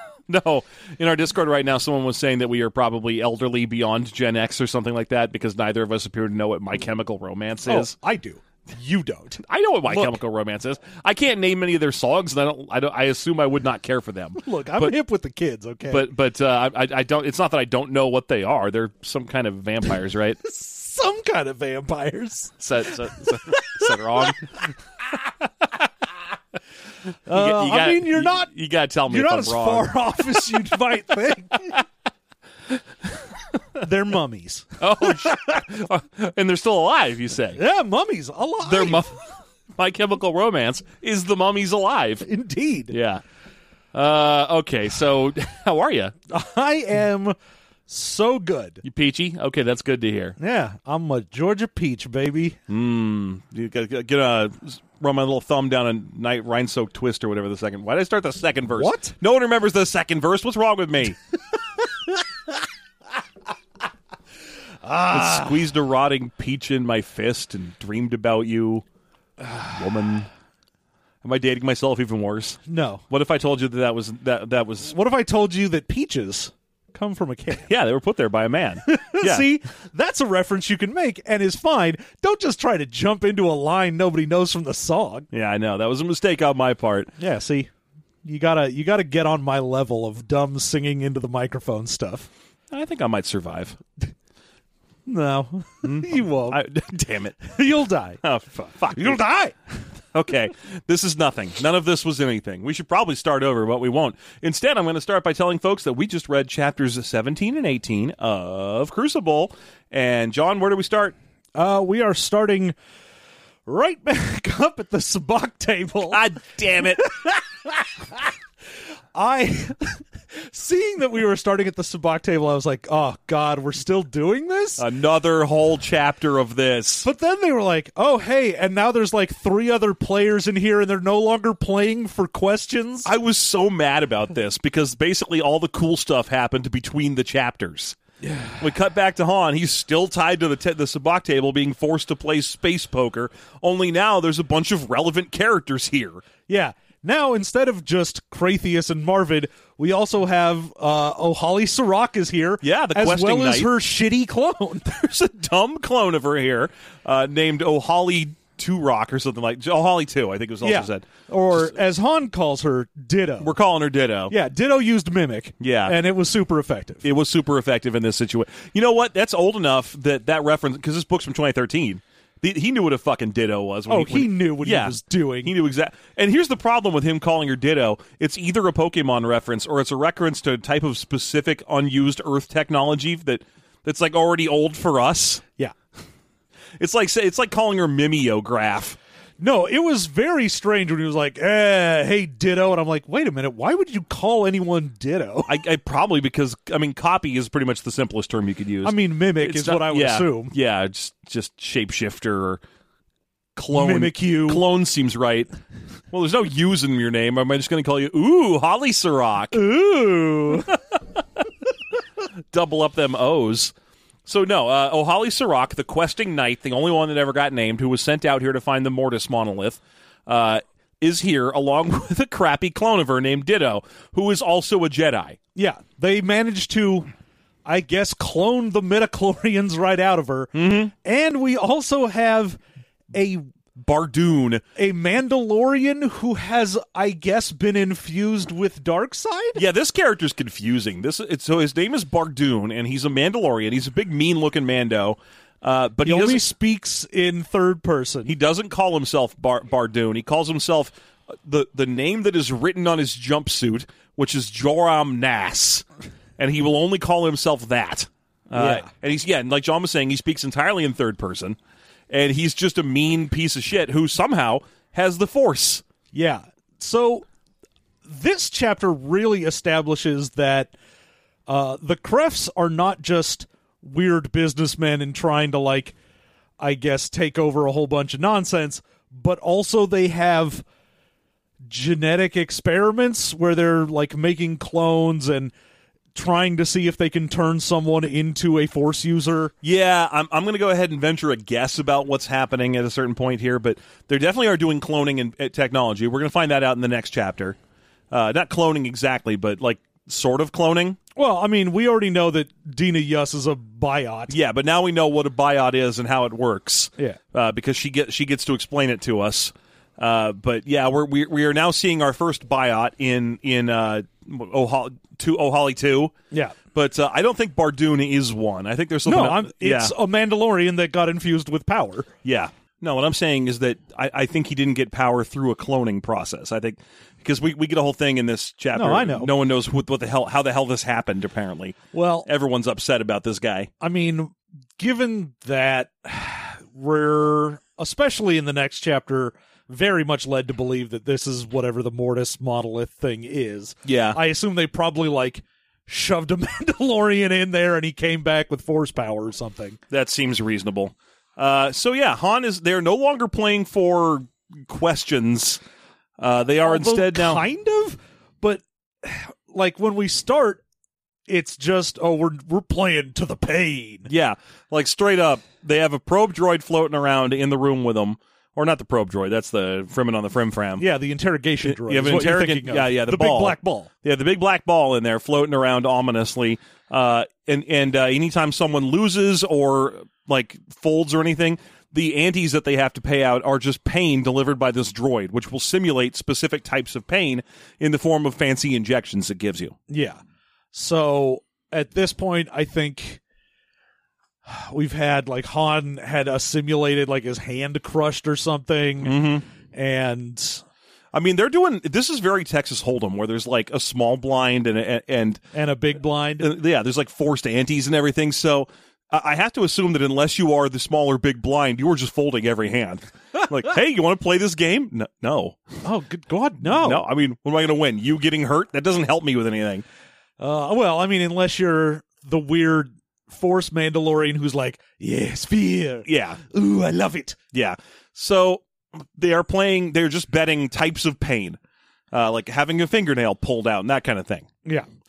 no, in our Discord right now, someone was saying that we are probably elderly beyond Gen X or something like that because neither of us appear to know what My Chemical Romance Oh, is. I do. You don't. I know what My Look. Chemical Romance is. I can't name any of their songs, and I don't. I, don't, I assume I would not care for them. Look, I'm But- hip with the kids, okay? But but uh, I, I don't. It's not that I don't know what they are. They're some kind of vampires, right? some kind of vampires. Said said said- said wrong. you, Uh, I mean, you're not- You, gotta tell me You're if not I'm as wrong. far off as you might think. They're mummies. Oh, sh- and they're still alive. You say Yeah, mummies alive. they're mu- My Chemical Romance is the mummies alive. Indeed. Yeah. Uh, okay, so how are you, I am so good. you peachy? Okay, that's good to hear. Yeah, I'm a Georgia peach, baby. Hmm? You gotta- gotta get a run my little thumb down a night rhine soaked twist or whatever the second. Why did I start the second verse? What? No one remembers the second verse. What's wrong with me? I squeezed a rotting peach in my fist and dreamed about you, woman. Am I dating myself even worse? No. What if I told you that that was that that was What if I told you that peaches come from a can? yeah they were put there by a man? Yeah. See, that's a reference you can make and is fine. Don't just try to jump into a line nobody knows from the song. yeah, I know that was a mistake on my part. Yeah, see, you gotta you gotta get on my level of dumb singing into the microphone stuff. I think I might survive. No, you won't. I, damn it! You'll die. Oh, fu- fuck! You'll die. Okay, this is nothing. None of this was anything. We should probably start over, but we won't. Instead, I'm going to start by telling folks that we just read chapters 17 and 18 of Crucible. And John, where do we start? Uh, we are starting right back up at the sabacc table. God Ah, damn it! I, seeing that we were starting at the sabacc table, I was like, oh god, we're still doing this. Uh, Another whole chapter of this. but then they were like, "Oh, hey!" And now there's like three other players in here, and they're no longer playing for questions. I was so mad about this because basically all the cool stuff happened between the chapters. We cut back to Han. He's still tied to the te- the sabacc table, being forced to play space poker. Only now there's a bunch of relevant characters here. Yeah. Now instead of just Crathius and Marvid, we also have uh O'Holly Sirach is here. Yeah, the as questing well as knight. her shitty clone. there's a dumb clone of her here uh, named O'Holly Two Rock or something like O'Holly Two. I think it was also yeah. said. Or as Han calls her, Ditto. We're calling her Ditto. yeah, Ditto used mimic. Yeah. And it was super effective. It was super effective in this situation. You know what? That's old enough that that reference because this book's from 2013. The, he knew what a fucking ditto was. When Oh, when- he knew what yeah. he was doing. He knew exactly. And here's the problem with him calling her Ditto. It's either a Pokemon reference or it's a reference to a type of specific unused Earth technology that that's like already old for us. yeah. It's like say, it's like calling her Mimeograph. No, it was very strange when he was like, eh, "Hey, Ditto," and I'm like, "Wait a minute, why would you call anyone Ditto?" I, I probably because I mean copy is pretty much the simplest term you could use. I mean, mimic It's is not- what I would yeah, assume. Yeah, just just shapeshifter or clone. Mimikyu. Clone seems right. Well, there's no use in your name. Am I just going to call you Ooh Holly Sirach? Ooh, double up them O's. So no, uh, Ohali Sirach, the questing knight, the only one that ever got named, who was sent out here to find the Mortis monolith, uh, is here along with a crappy clone of her named Ditto, who is also a Jedi. yeah. They managed to, I guess, clone the midichlorians right out of her, and we also have a Bardoon. a Mandalorian who has, I guess, been infused with dark side. Yeah, this character's confusing. This it's, so his name is Bardoon, and he's a Mandalorian. He's a big, mean-looking Mando, uh, but He he, only doesn't, speaks in third person. he doesn't call himself Bar- Bardoon. He calls himself uh, the the name that is written on his jumpsuit, which is Joram Nass, and he will only call himself that. Uh, Yeah. And he's yeah, and like John was saying, he speaks entirely in third person, and he's just a mean piece of shit who somehow has the Force. Yeah. So this chapter really establishes that uh, the Krefts are not just weird businessmen and trying to, like, I guess, take over a whole bunch of nonsense, but also they have genetic experiments where they're, like, making clones and trying to see if they can turn someone into a force user. Yeah, I'm, I'm going to go ahead and venture a guess about what's happening at a certain point here, but they definitely are doing cloning and uh, technology. We're going to find that out in the next chapter. Uh, not cloning exactly, but like sort of cloning. Well, I mean, we already know that Dina Yuss is a biot. Yeah, but now we know what a biot is and how it works. Yeah. uh, because she get she gets to explain it to us. Uh, but yeah, we're we, we are now seeing our first biot in in uh, Ohali two Ohali two. Yeah. But uh, I don't think Bardoon is one. I think there's something. No, I'm, yeah. it's a Mandalorian that got infused with power. Yeah. No, what I'm saying is that I, I think he didn't get power through a cloning process. I think because we, we get a whole thing in this chapter. No, I know. No one knows what, what the hell how the hell this happened. Apparently, Well, everyone's upset about this guy. I mean, given that we're, especially in the next chapter, very much led to believe that this is whatever the Mortis monolith thing is. Yeah. I assume they probably like shoved a Mandalorian in there and he came back with force power or something. That seems reasonable. Uh, so yeah, Han is. They're no longer playing for questions. Uh, they are Although instead now. kind of, but like when we start, it's just oh we're we're playing to the pain. Yeah, like straight up, they have a probe droid floating around in the room with them, or not the probe droid. That's the Fremen on the Frim Fram. Yeah, the interrogation droid. you have is an what you're interrogate- thinking of. yeah, yeah, the the, ball. big black ball. Yeah, the big black ball in there floating around ominously. Uh, and and uh, anytime someone loses or like folds or anything, the antes that they have to pay out are just pain delivered by this droid, which will simulate specific types of pain in the form of fancy injections it gives you. Yeah. So at this point, I think we've had like Han had a simulated like his hand crushed or something, Mm-hmm. and I mean, they're doing this is very Texas Hold'em, where there's like a small blind and and, and and a big blind. uh, yeah, there's like forced antes and everything. So I I have to assume that unless you are the smaller big blind, you are just folding every hand. like, hey, you want to play this game? No, no, oh, good God, no. no. I mean, what am I going to win? You getting hurt? That doesn't help me with anything. Uh, well, I mean, unless you're the weird Force Mandalorian who's like, yes, fear. Yeah, Ooh, I love it. yeah. So they are playing. They're just betting types of pain, uh, like having a fingernail pulled out and that kind of thing. Yeah.